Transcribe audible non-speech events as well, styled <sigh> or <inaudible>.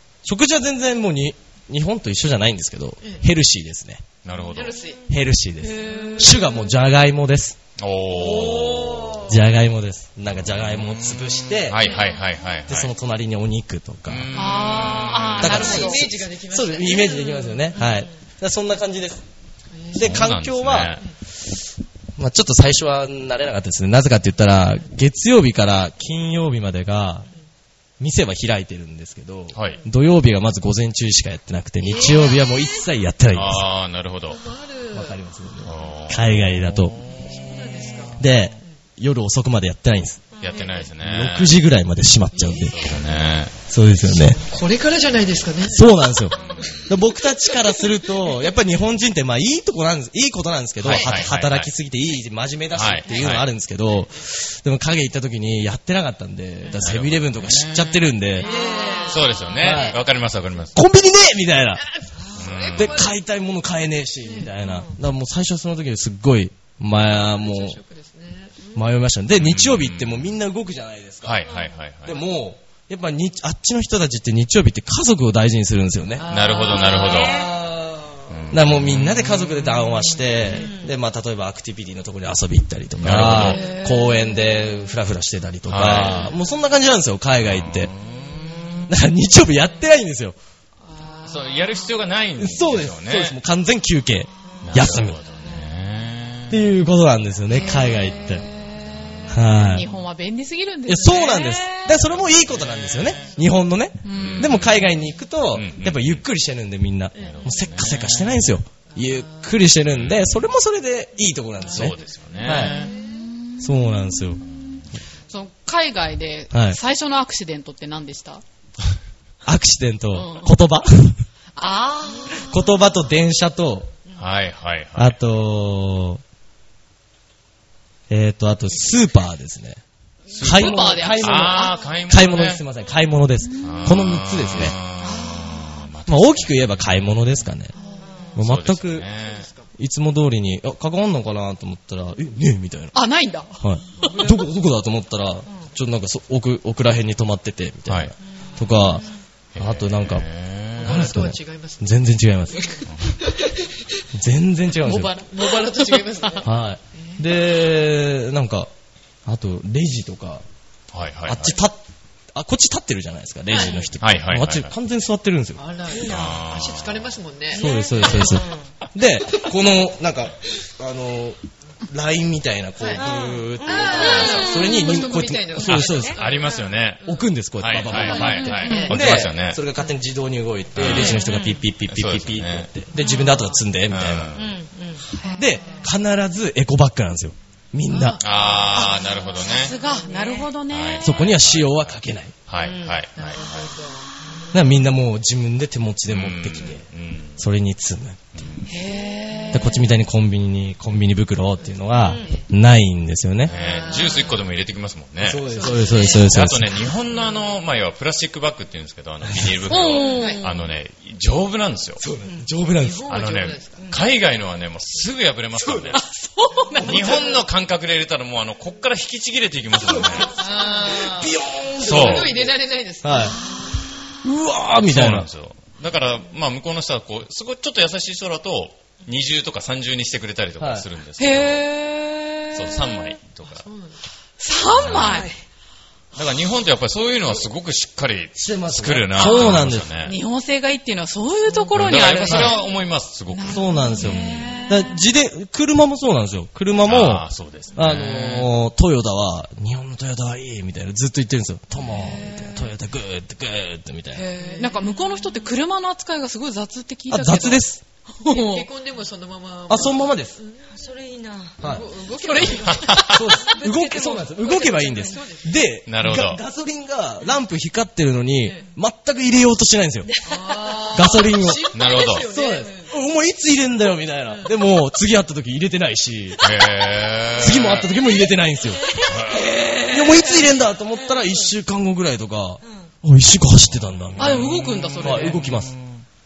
食事は全然もうに、日本と一緒じゃないんですけど、ヘルシーですね。なるほど。ヘルシーです。種がもうじゃがいもです。おー。じゃがいもです。なんかじゃがいもを潰して、はいはいはいはいはい。で、その隣にお肉とか。うんあー、だあーかならるそほうど。ジができまそうです。イメージできますよね。はい。だからそんな感じです。そで、うな環んです境ねは、まあ、ちょっと最初は慣れなかったですね。なぜかって言ったら、月曜日から金曜日までが、店は開いてるんですけど、はい土曜日がまず午前中しかやってなくて、日曜日はもう一切やってないんです。あー、なるほど。わかりますおー海外だと。で、夜遅くまでやってないんです。やってないですね。 6時ぐらいまで閉まっちゃうんで。ね。そうですよね。これからじゃないですかね。そうなんですよ。で僕たちからすると、やっぱり日本人って、まあいいとこなんです、いいことなんですけど、はいはいはいはいは働きすぎていい、真面目だしっていうのはあるんですけど、でも影行った時にやってなかったんで、だからセブンイレブンとか知っちゃってるんで、そうですよはね。いわかりますわかります。コンビニねみたいな。うんで、買いたいもの買えねえし、みたいな。だからもう最初はその時にすっごい、まあもう、迷いましたね。で、日曜日ってもうみんな動くじゃないですか。はいはいはいはい。でも、やっぱにあっちの人たちって日曜日って家族を大事にするんですよね。なるほどなるほど。だからもうみんなで家族で談話して、で、まあ、例えばアクティビティのところに遊び行ったりとかなる、公園でフラフラしてたりとかは、もうそんな感じなんですよ、海外って。だから日曜日やってないんですよ。そう、やる必要がないんですよそうね。です。そうです。もう完全休憩。休む。っねていうことなんですよね、海外って。はい。日本は便利すぎるんいでや、すね。そうなんです。だからそれもいいことなんですよね。日本のね。うんでも海外に行くとうんう、んやっぱゆっくりしてるんでみんな。もうせっかせっかしてないんですよ。ゆっくりしてるんで、それもそれでいいところなんですね。そうですよね。はいそうなんですよ。その海外ではい最初のアクシデントって何でした、アクシデント、ん言葉 <laughs> あ言葉と電車と、はいはいはい。あと、えっ、と、あと、スーパーですね。買いスーパ物ー。で買い物。あー、買い物ね。買い物です。すいません。買い物です。あーこの3つですね。あーままあ、大きく言えば買い物ですかね。もあう全そうくです、ねいつも通りに、あ、カゴあんのかなと思ったら、え、ねえみたいな。あ、あ、ないんだ。はい。どこ、どこだと思ったら、ちょっとなんかそ奥、奥ら辺に止まってて、みたいな。はいとか、あとなんか、へ何ですかね違います。全然違い <laughs> ます。全然違う茂んですよ。原。茂原と違いますね。はい。で、なんか、あと、レジとか、ーはいはいはい。あっち立っ、あ、こっち立ってるじゃないですか、レジの人。はいはいはいはいあっち完全に座ってるんですよ。あら、いいな。足疲れますもんね。 <laughs> そうです、そうです、そうです。で、この、なんか、あの、ラインみたいな、こう、ぐはいーって、あそれに、うんにこ太うももみたいやなって、のそうです、そうです。ありますよね。置くんです、こうやはって、いバはババいバはバいって。はい。で落ちますよね。それが勝手に自動に動いて、うんレジの人がピッピッピッピッピッピッピッって。で、自分で後で積んで、みたいな。うんで、必ずエコバッグなんですよ。みんな。あー、なるほどね。さすが、なるほどね。そこには塩はかけない。だかはいはいはい。らみんなもう自分で手持ちで持ってきて、うん。それに積む。へでこっちみたいにコンビニに、コンビニ袋っていうのはないんですよね。ねジュース1個でも入れてきますもんね。そうです、そうです、そうです、そうです。あとね、日本のあの、まあ、要はプラスチックバッグって言うんですけど、あ <laughs> の、ビニール袋。あのね、丈夫なんですよ。そうなんです、丈夫なんです。あの丈夫ねですか、海外のはね、もうすぐ破れますからね。そうなんだ。日本の感覚で入れたらもうあの、こっから引きちぎれていきますもんね。あー。ビヨーンそうそれを入れられないです。はい。うわーみたそうないんなで。すよ。だから、まあ、向こうの人はこう、すごいちょっと優しい人だと、二重とか三重にしてくれたりとかするんですけど、へぇー。そう、3枚。とか。 3枚だから日本ってやっぱりそういうのはすごくしっかりしてますね作るなってそう思ないんまですす。よね。日本製がいいっていうのはそういうところにあるだからやっぱそれは思います、すごく。そうなんですよね。だから自転、車もそうなんですよ。車も、ああーそうですね。のー、トヨタは、日本のトヨタはいいみたいな、ずっと言ってるんですよ。トモーンみたいなトヨタグーってグーってみたいな。へーなんか向こうの人って車の扱いがすごい雑って聞いたあ、けど。雑で。す。結婚でもそのまま。あ、そのままです。それいいな。はい。動けばいい。そうです。動け、そうなんです。動けばいいんです。で、なるほどガガソリンがランプ光ってるのに、全く入れようとしないんですよ。ガソリンを。そなるほど。うなんです。お前いつ入れんだよ、みたいな。でも、次会った時入れてないし、へー次も会った時も入れてないんですよ。いや、もういつ入れんだと思ったら、一週間後ぐらいとか、あ、一週間走ってたんだ、みあ、たいでな。も動くんだ、そまあれで。動きます。